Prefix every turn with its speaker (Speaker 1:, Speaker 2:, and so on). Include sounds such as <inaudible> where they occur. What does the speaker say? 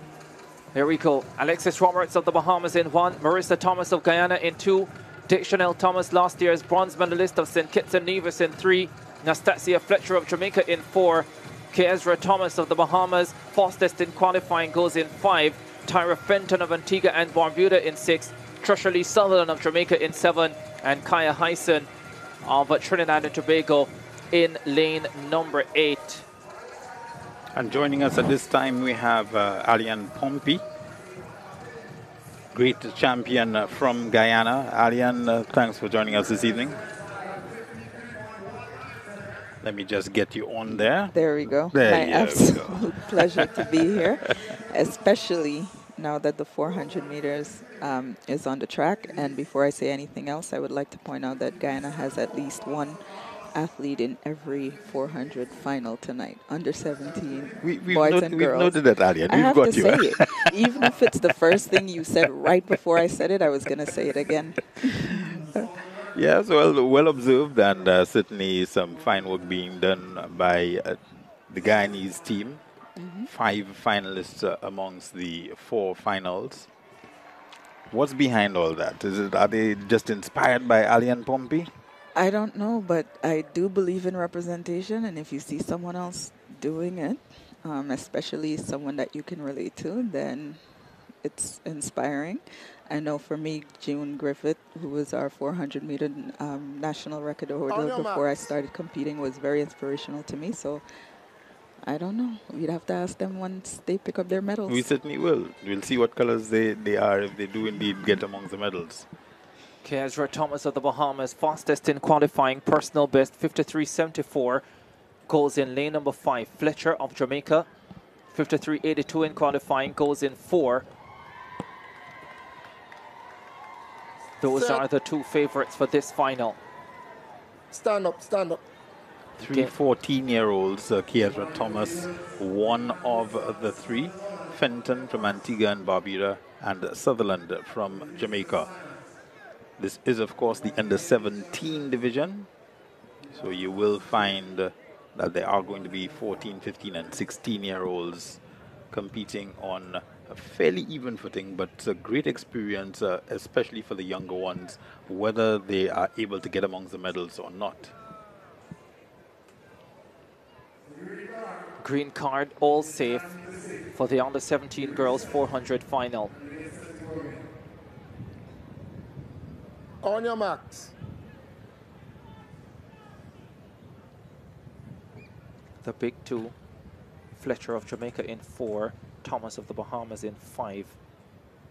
Speaker 1: Here we go. Alexis Roberts of the Bahamas in one, Marissa Thomas of Guyana in two, Deschanel Thomas, last year's bronze medalist of St. Kitts and Nevis in three, Nastasia Fletcher of Jamaica in four, Kezra Thomas of the Bahamas, fastest in qualifying, goes in five, Tyra Fenton of Antigua and Barbuda in six, Trisha Lee Sutherland of Jamaica in seven, and Kaya Hyson of Trinidad and Tobago in lane number eight.
Speaker 2: And joining us at this time, we have uh, Aliann Pompey, great champion uh, from Guyana. Aliann, uh, thanks for joining us this evening. Let me just get you on there.
Speaker 3: There we go.
Speaker 2: There
Speaker 3: My absolute
Speaker 2: go. <laughs>
Speaker 3: pleasure to be here, especially now that the 400 meters um, is on the track. And before I say anything else, I would like to point out that Guyana has at least one athlete in every 400 final tonight, under 17
Speaker 2: We, we've,
Speaker 3: boys
Speaker 2: not-
Speaker 3: and
Speaker 2: we've
Speaker 3: girls.
Speaker 2: noted that, Aliann.
Speaker 3: I have to
Speaker 2: you.
Speaker 3: say it. <laughs> Even if it's the first thing you said right before I said it, I was going to say it again. <laughs>
Speaker 2: Yes, well, well observed, and uh, certainly some fine work being done by uh, the Guyanese team. Five finalists uh, amongst the four finals. What's behind all that? Is it are they just inspired by Aliann Pompey?
Speaker 3: I don't know, but I do believe in representation, and if you see someone else doing it, um, especially someone that you can relate to, then it's inspiring. I know for me, June Griffith, who was our 400 meter um, national record
Speaker 4: On
Speaker 3: holder
Speaker 4: your
Speaker 3: before I started competing, was very inspirational to me. So I don't know. We'd have to ask them once they pick up their medals.
Speaker 2: We certainly will. We'll see what colors they, they are if they do indeed get amongst the medals.
Speaker 1: Kezra Thomas of the Bahamas, fastest in qualifying, personal best 53.74, goes in lane number five. Fletcher of Jamaica, 53.82 in qualifying, goes in four. Those
Speaker 4: Set.
Speaker 1: are the two favorites for this final.
Speaker 4: Stand up, stand up.
Speaker 2: Three 14 year olds, uh, Kiera Thomas, one of the three, Fenton from Antigua and Barbuda, and Sutherland from Jamaica. This is, of course, the under 17 division. So you will find uh, that there are going to be 14, 15, and 16 year olds competing on a fairly even footing, but a great experience, uh, especially for the younger ones, whether they are able to get amongst the medals or not.
Speaker 1: Green card, all safe for the under 17 girls 400 final.
Speaker 4: On your marks.
Speaker 1: The big two, Fletcher of Jamaica in four, Thomas of the Bahamas in five.